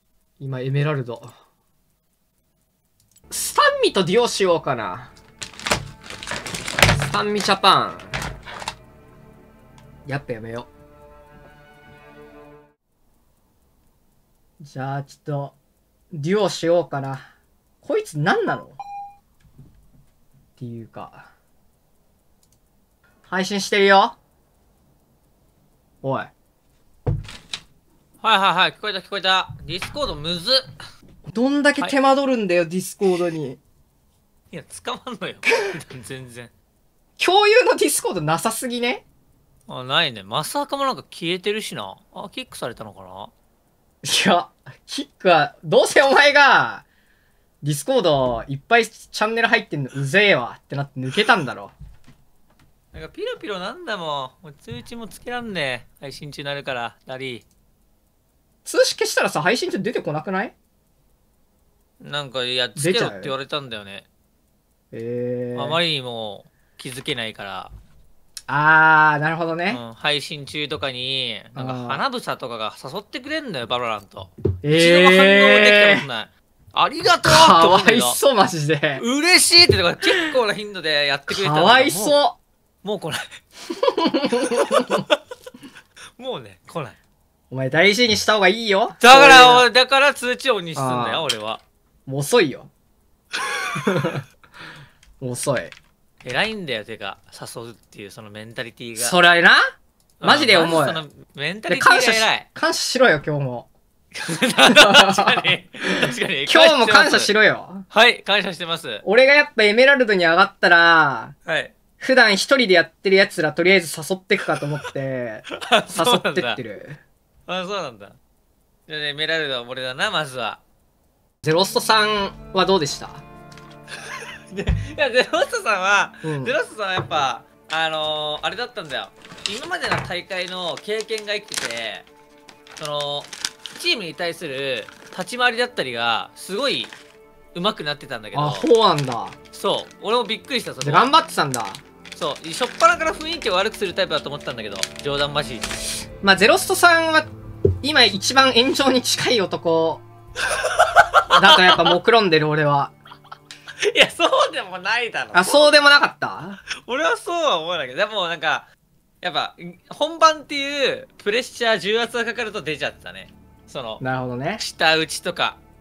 今エメラルド。スタンミとデュオしようかな。スタンミジャパン。やっぱやめよう。じゃあちょっとデュオしようかな。こいつ何なの？っていうか。配信してるよ。おい。はいはいはい、聞こえた聞こえた。ディスコードむずっ。どんだけ手間取るんだよ、ディスコードに。いや、捕まんのよ。全然。共有のディスコードなさすぎねあ、ないね。まさかもなんか消えてるしな。あ、キックされたのかないや、キックは、どうせお前が、ディスコードいっぱいチャンネル入ってんのうぜえわってなって抜けたんだろ。なんかピロピロなんだもん。もう通知もつけらんねえ。配信中になるから、ダリー。通知消したらさ、配信中出てこなくない？なんか、いや、つけろって言われたんだよね。えー。あまりにも気づけないから。あー、なるほどね。うん、配信中とかに、なんか花房とかが誘ってくれんのよ、バロラント。え一度も反応できたえことない。ありがとうー。かわいそう、マジで。嬉しいってとか結構な頻度でやってくれたかわいもそう。もう来ない もうね来ないお前大事にした方がいいよ。だからだから通知音にすんだよ俺はもう遅いよ。もう遅い。偉いんだよてか誘うっていうそのメンタリティーがそれな？マジで思うメンタでリティが偉い感謝しろよ、今日も。確かに確かに 今日も感謝しろろよ。はい感謝してます俺がやっぱエメラルドに上がったら、はい普段一人でやってる奴らとりあえず誘ってくかと思って、誘ってってる。あそうなんだ。じゃあねメラルドは俺だなまずは。ゼロストさんはどうでした？いやゼロストさんはうん。ゼロスさんはやっぱあのー、あれだったんだよ。今までの大会の経験が生きててそのチームに対する立ち回りだったりがすごい上手くなってたんだけあ、ど。そうなんだ。そう。俺もびっくりしたそで、の頑張ってたんだ。そう。しょっぱなから雰囲気を悪くするタイプだと思ってたんだけど冗談交じりまあ、ゼロストさんは、今一番炎上に近い男、だとやっぱ目論んでる俺は。いやそうでもないだろ。あ、そうでもなかった？俺はそうは思わないけど。でもなんかやっぱ本番っていうプレッシャー重圧がかかると出ちゃってたね。そのなるほどね。舌打ちとか。